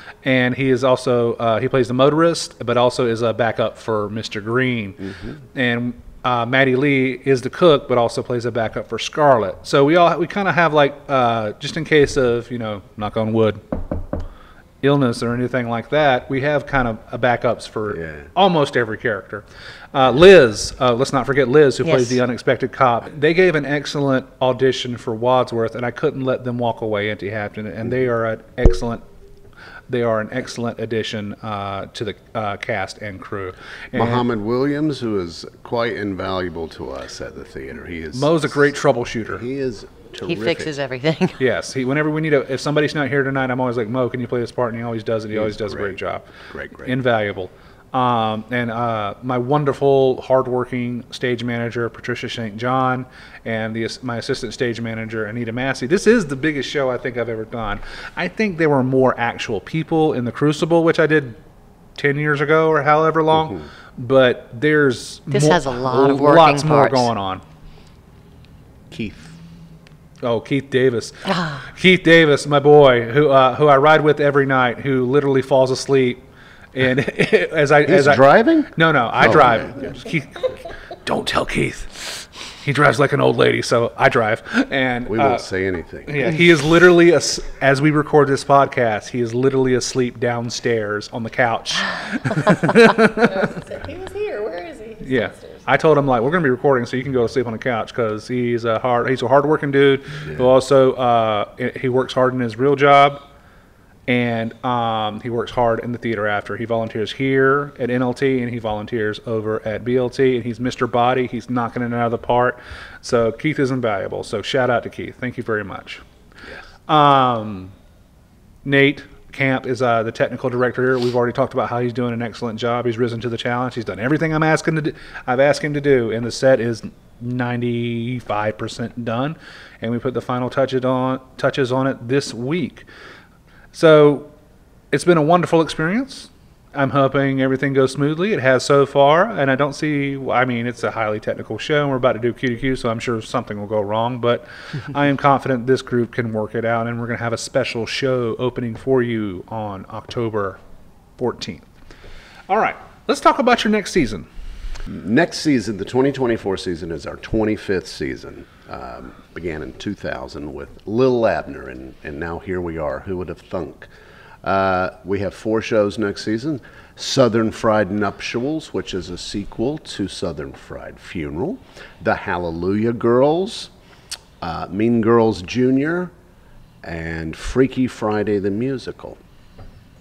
And he is also uh, he plays the motorist, but also is a backup for Mr. Green. And uh, Maddie Lee is the cook, but also plays a backup for Scarlett. So we all we kind of have like uh, just in case of you know knock on wood illness or anything like that, we have kind of a backups for Yeah. almost every character. Uh, Liz, uh, let's not forget Liz, who plays the unexpected cop. They gave an excellent audition for Wadsworth, and I couldn't let them walk away empty-handed. And they are an excellent. They are an excellent addition uh, to the uh, cast and crew. And Muhammad Williams, who is quite invaluable to us at the theater. He is Mo's a great troubleshooter. He is Terrific. he fixes everything. Yes, he. Whenever we need a, if somebody's not here tonight, I'm always like, Mo, can you play this part? And he always does it. He always does a great great. job. Great, great. Invaluable. Um, and uh, my wonderful, hardworking stage manager Patricia St. John, and the, my assistant stage manager Anita Massey. This is the biggest show I think I've ever done. I think there were more actual people in the Crucible, which I did ten years ago or however long. Mm-hmm. But there's This more- has a lot of lots working more going on. Keith. Oh, Keith Davis. Keith Davis, my boy, who uh, who I ride with every night, who literally falls asleep, and as I He's as I driving? No, no, I Oh, drive. Keith, don't tell Keith. He drives like an old lady, so I drive. And We uh, won't say anything. yeah, he is literally as as we record this podcast, he is literally asleep downstairs on the couch. he was here. Where is he? He's Yeah, downstairs. I told him like we're gonna be recording, so you can go to sleep on the couch because he's a hard he's a hardworking dude who also uh, he works hard in his real job, and um, he works hard in the theater after. He volunteers here at NLT and he volunteers over at BLT, and he's Mr. Body. He's knocking it out of the park. So Keith is invaluable. So shout out to Keith. Thank you very much. Um, Nate Camp is uh, the technical director here. We've already talked about how he's doing an excellent job. He's risen to the challenge. He's done everything I'm asking to do. I've asked him to do, and the set is 95% done. And we put the final touches on touches on it this week. So it's been a wonderful experience. I'm hoping everything goes smoothly. It has so far, and I don't see. I mean, it's a highly technical show, and we're about to do cue-to-cue, so I'm sure something will go wrong. But I am confident this group can work it out, and we're going to have a special show opening for you on October 14th. All right, let's talk about your next season. Next season, the 2024 season, is our 25th season. Um, began in 2000 with Lil Abner, and, and now here we are. Who would have thunk? Uh, we have four shows next season Southern Fried Nuptials, which is a sequel to Southern Fried Funeral, The Hallelujah Girls, uh, Mean Girls Jr., and Freaky Friday the Musical.